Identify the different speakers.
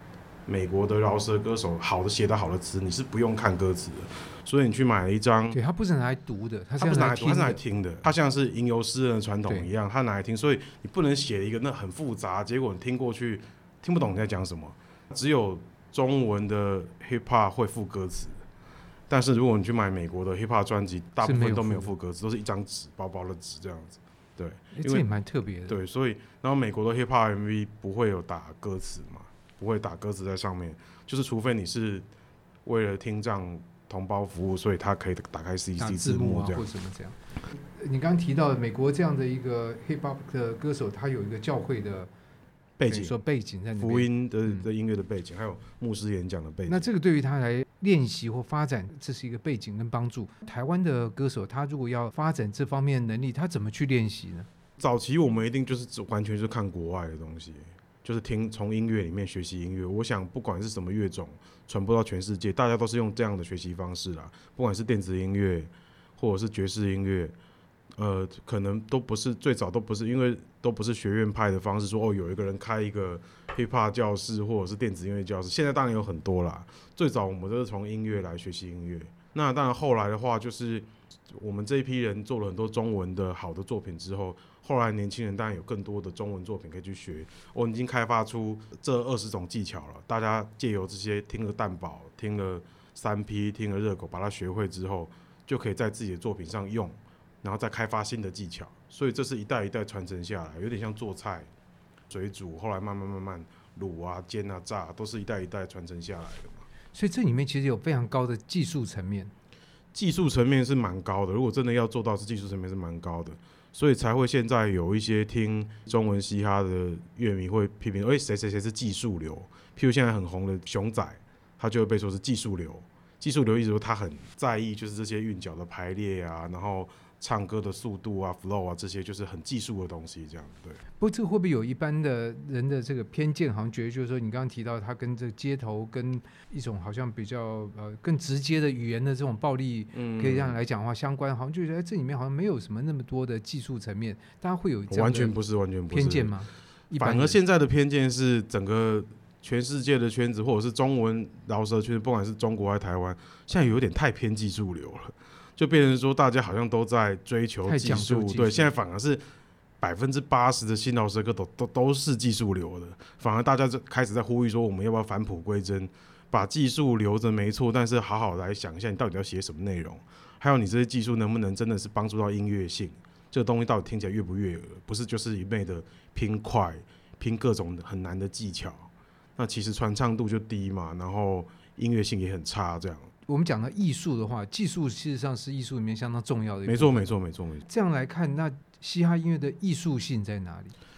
Speaker 1: 美国的饶舌歌手，好的写的好的词，你是不用看歌词的。所以你去买了一张，
Speaker 2: 对，他不是拿来读的，他是
Speaker 1: 拿来
Speaker 2: 听的，
Speaker 1: 他是拿来听的，他像是吟游诗人的传统一样，他拿来听。所以你不能写一个那很复杂，结果你听过去听不懂你在讲什么。只有中文的 hip hop 会附歌词，但是如果你去买美国的 hip hop 专辑，大部分都没有附歌词，都是一张纸，薄薄的纸这样子。对，因
Speaker 2: 为蛮特别的。
Speaker 1: 对，所以然后美国的 hip hop MV 不会有打歌词嘛，不会打歌词在上面，就是除非你是为了听障。同胞服务，所以他可以打开 C C 字幕啊，
Speaker 2: 或者什么这样。你刚刚提到美国这样的一个 hip hop 的歌手，他有一个教会的
Speaker 1: 背景，
Speaker 2: 说背景在
Speaker 1: 福音的的音乐的背景，还有牧师演讲的背景。
Speaker 2: 那这个对于他来练习或发展，这是一个背景跟帮助。台湾的歌手，他如果要发展这方面能力，他怎么去练习呢？
Speaker 1: 早期我们一定就是完全是看国外的东西。就是听从音乐里面学习音乐，我想不管是什么乐种，传播到全世界，大家都是用这样的学习方式啦。不管是电子音乐，或者是爵士音乐，呃，可能都不是最早都不是，因为都不是学院派的方式，说哦有一个人开一个 hiphop 教室，或者是电子音乐教室。现在当然有很多啦，最早我们都是从音乐来学习音乐。那当然后来的话，就是我们这一批人做了很多中文的好的作品之后。后来年轻人当然有更多的中文作品可以去学，我已经开发出这二十种技巧了。大家借由这些听了蛋堡、听了三 P、听了热狗，把它学会之后，就可以在自己的作品上用，然后再开发新的技巧。所以这是一代一代传承下来，有点像做菜、水煮，后来慢慢慢慢卤啊、煎啊、炸，都是一代一代传承下来的嘛。
Speaker 2: 所以这里面其实有非常高的技术层面，
Speaker 1: 技术层面是蛮高的。如果真的要做到，是技术层面是蛮高的。所以才会现在有一些听中文嘻哈的乐迷会批评，哎，谁谁谁是技术流？譬如现在很红的熊仔，他就会被说是技术流。技术流意思说他很在意，就是这些韵脚的排列啊，然后。唱歌的速度啊，flow 啊，这些就是很技术的东西，这样对。
Speaker 2: 不过这个会不会有一般的人的这个偏见，好像觉得就是说，你刚刚提到他跟这个街头跟一种好像比较呃更直接的语言的这种暴力，嗯可以这样来讲的话相关，好像就觉得这里面好像没有什么那么多的技术层面，大家会有
Speaker 1: 完全不是完全不是
Speaker 2: 偏见吗？
Speaker 1: 反而现在的偏见是整个全世界的圈子，或者是中文饶舌圈，不管是中国还是台湾，现在有点太偏技术流了。就变成说，大家好像都在追求技术，对，现在反而是百分之八十的新老师课都都都是技术流的，反而大家就开始在呼吁说，我们要不要返璞归真，把技术留着没错，但是好好来想一下，你到底要写什么内容，还有你这些技术能不能真的是帮助到音乐性，这个东西到底听起来悦不悦耳，不是就是一昧的拼快，拼各种很难的技巧，那其实传唱度就低嘛，然后音乐性也很差，这样。
Speaker 2: 我们讲到艺术的话，技术事实上是艺术里面相当重要的。
Speaker 1: 没错，没错，没错，没错。
Speaker 2: 这样来看，那嘻哈音乐的艺术性在哪里？